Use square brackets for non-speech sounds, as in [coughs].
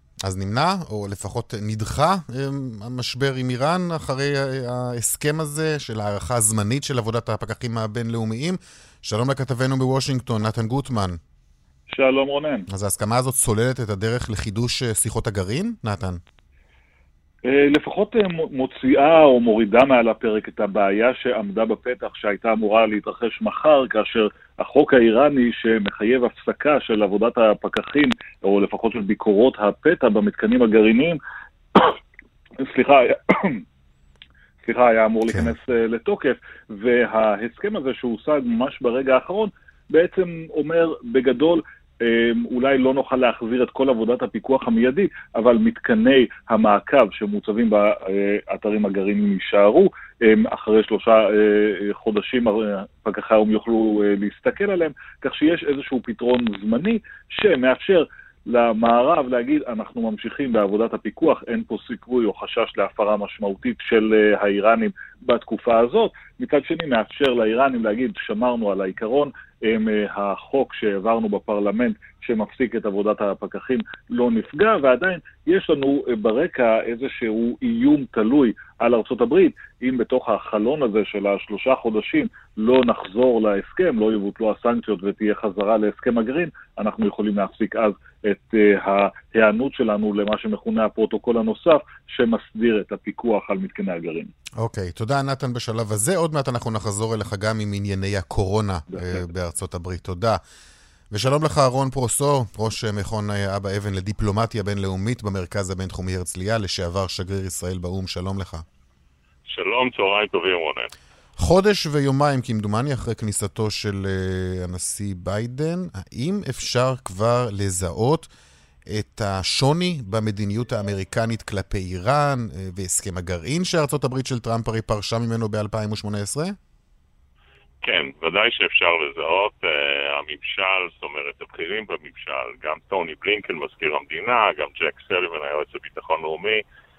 אז נמנע, או לפחות נדחה המשבר עם איראן אחרי ההסכם הזה של הערכה זמנית של עבודת הפקחים הבינלאומיים. שלום לכתבנו בוושינגטון, נתן גוטמן. שלום רונן. אז ההסכמה הזאת צוללת את הדרך לחידוש שיחות הגרעין, נתן? אה, לפחות אה, מוציאה או מורידה מעל הפרק את הבעיה שעמדה בפתח שהייתה אמורה להתרחש מחר, כאשר החוק האיראני שמחייב הפסקה של עבודת הפקחים, או לפחות של ביקורות הפתע במתקנים הגרעיניים, [coughs] סליחה, [coughs] סליחה, היה אמור כן. להיכנס אה, לתוקף, וההסכם הזה שהושג ממש ברגע האחרון, בעצם אומר בגדול אולי לא נוכל להחזיר את כל עבודת הפיקוח המיידי, אבל מתקני המעקב שמוצבים באתרים הגרעיניים יישארו. אמ, אחרי שלושה אה, חודשים פקחי האו"ם יוכלו אה, להסתכל עליהם, כך שיש איזשהו פתרון זמני שמאפשר למערב להגיד, אנחנו ממשיכים בעבודת הפיקוח, אין פה סיכוי או חשש להפרה משמעותית של אה, האיראנים בתקופה הזאת. מצד שני, מאפשר לאיראנים להגיד, שמרנו על העיקרון, הם, אה, החוק שהעברנו בפרלמנט שמפסיק את עבודת הפקחים לא נפגע, ועדיין יש לנו אה, ברקע איזשהו איום תלוי על ארצות הברית. אם בתוך החלון הזה של השלושה חודשים לא נחזור להסכם, לא יבוטלו הסנקציות ותהיה חזרה להסכם הגרעין, אנחנו יכולים להפסיק אז את uh, ההיענות שלנו למה שמכונה הפרוטוקול הנוסף, שמסדיר את הפיקוח על מתקני הגרעין. אוקיי, okay, תודה נתן בשלב הזה. עוד מעט אנחנו נחזור אליך גם עם ענייני הקורונה uh, בארצות הברית. תודה. ושלום לך, רון פרוסור, ראש מכון אבא אבן לדיפלומטיה בינלאומית במרכז הבינתחומי הרצליה, לשעבר שגריר ישראל באו"ם, שלום לך. שלום, צהריים טובים, רונן. חודש ויומיים, כמדומני, אחרי כניסתו של uh, הנשיא ביידן, האם אפשר כבר לזהות את השוני במדיניות האמריקנית כלפי איראן uh, והסכם הגרעין שארצות הברית של טראמפ הרי פרשה ממנו ב-2018? כן, ודאי שאפשר לזהות. Uh, הממשל, זאת אומרת, הבכירים בממשל, גם טוני בלינקן, מזכיר המדינה, גם ג'ק סליבן, היועץ לביטחון לאומי,